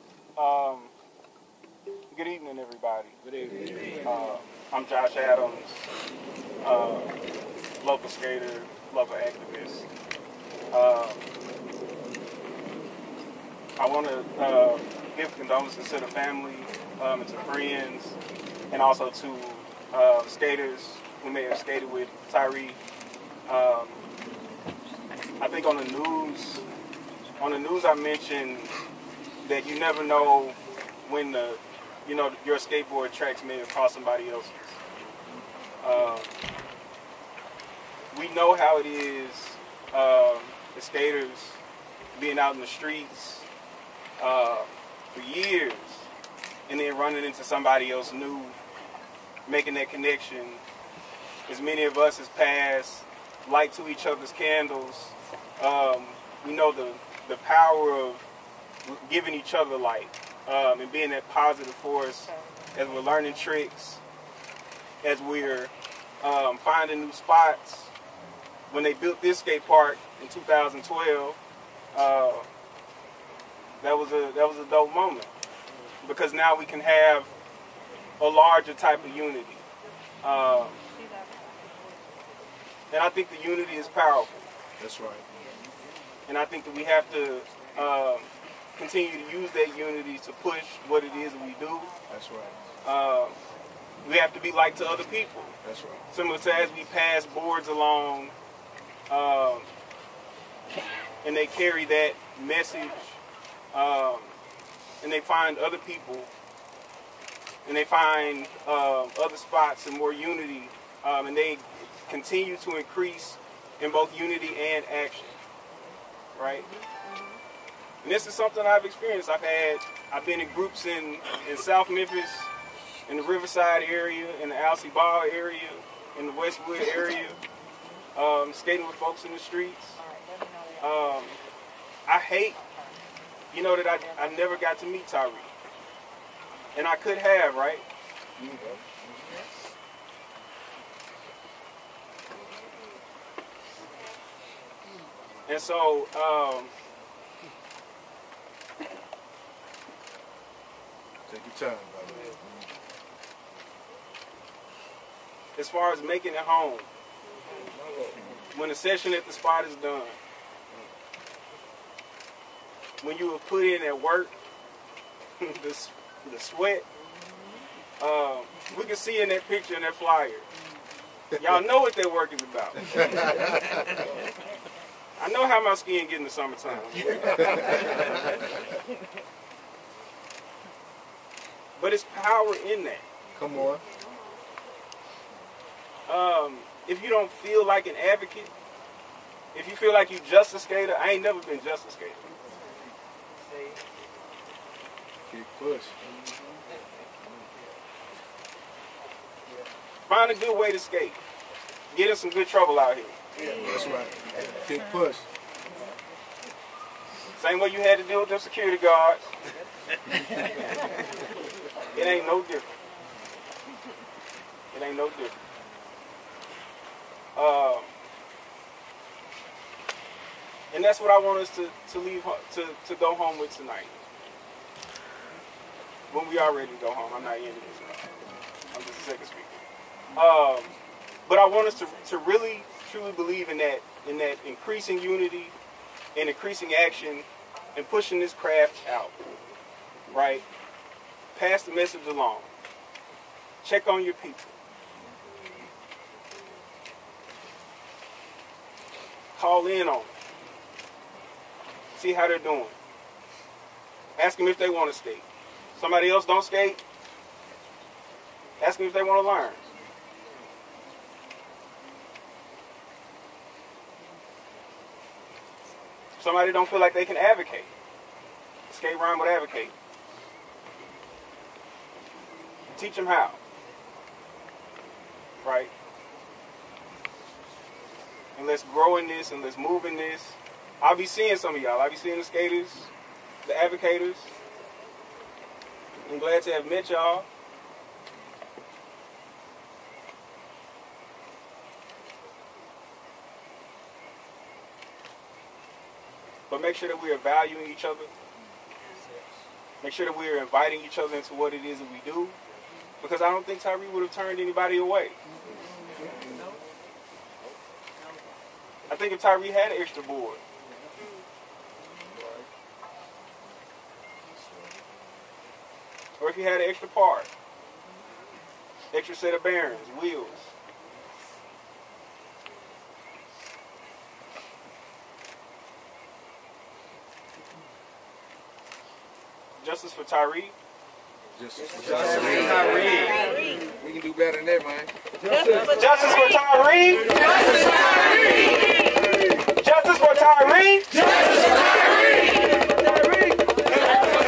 I'm Josh Adams, uh, local skater, local activist. Uh, I want to uh, give condolences to the family um, and to friends, and also to uh, skaters who may have skated with Tyre. Um, I think on the news, on the news, I mentioned that you never know when the, you know, your skateboard tracks may have crossed somebody else's. Um, we know how it is, um, the skaters being out in the streets uh, for years, and then running into somebody else new, making that connection. As many of us has passed, light to each other's candles. Um, we know the the power of giving each other light um, and being that positive force as we're learning tricks, as we're um, finding new spots. When they built this skate park in 2012, uh, that was a that was a dope moment because now we can have a larger type of unity, um, and I think the unity is powerful. That's right. And I think that we have to um, continue to use that unity to push what it is we do. That's right. Um, we have to be like to other people. That's right. Similar to as we pass boards along, um, and they carry that message, um, and they find other people, and they find um, other spots and more unity, um, and they continue to increase in both unity and action. Right? And this is something I've experienced. I've had, I've been in groups in, in South Memphis, in the Riverside area, in the Alcy Ball area, in the Westwood area, um, skating with folks in the streets. Um, I hate, you know, that I, I never got to meet Tyre. And I could have, right? And so, um, Take your time, brother. as far as making it home, when the session at the spot is done, when you have put in at work, the, the sweat, um, we can see in that picture in that flyer. Y'all know what that work is about. I know how my skin get in the summertime. but it's power in that. Come on. um, if you don't feel like an advocate, if you feel like you just a skater, I ain't never been just a skater. Keep push. Find a good way to skate. Get in some good trouble out here. Yeah, That's right. Keep push. Same way you had to deal with them security guards. it ain't no different. It ain't no different. Um, and that's what I want us to, to leave to, to go home with tonight. When we are ready to go home, I'm not ending this. I'm just a second speaker. Um, but I want us to, to really truly believe in that in that increasing unity and increasing action and pushing this craft out. Right? Pass the message along. Check on your people. Call in on them. See how they're doing. Ask them if they want to skate. Somebody else don't skate. Ask them if they want to learn. Somebody don't feel like they can advocate. Skate rhyme would advocate. Teach them how. Right? And let's grow in this and let's move in this. I'll be seeing some of y'all. I'll be seeing the skaters, the advocators. I'm glad to have met y'all. But make sure that we are valuing each other. Make sure that we are inviting each other into what it is that we do. Because I don't think Tyre would have turned anybody away. I think if Tyre had an extra board, or if he had an extra part, extra set of bearings, wheels. Justice for Tyre. Justice for Tyre. We can do better than that, man. Justice for Tyre. Justice for Tyre. Justice for Tyre. Justice for Tyre.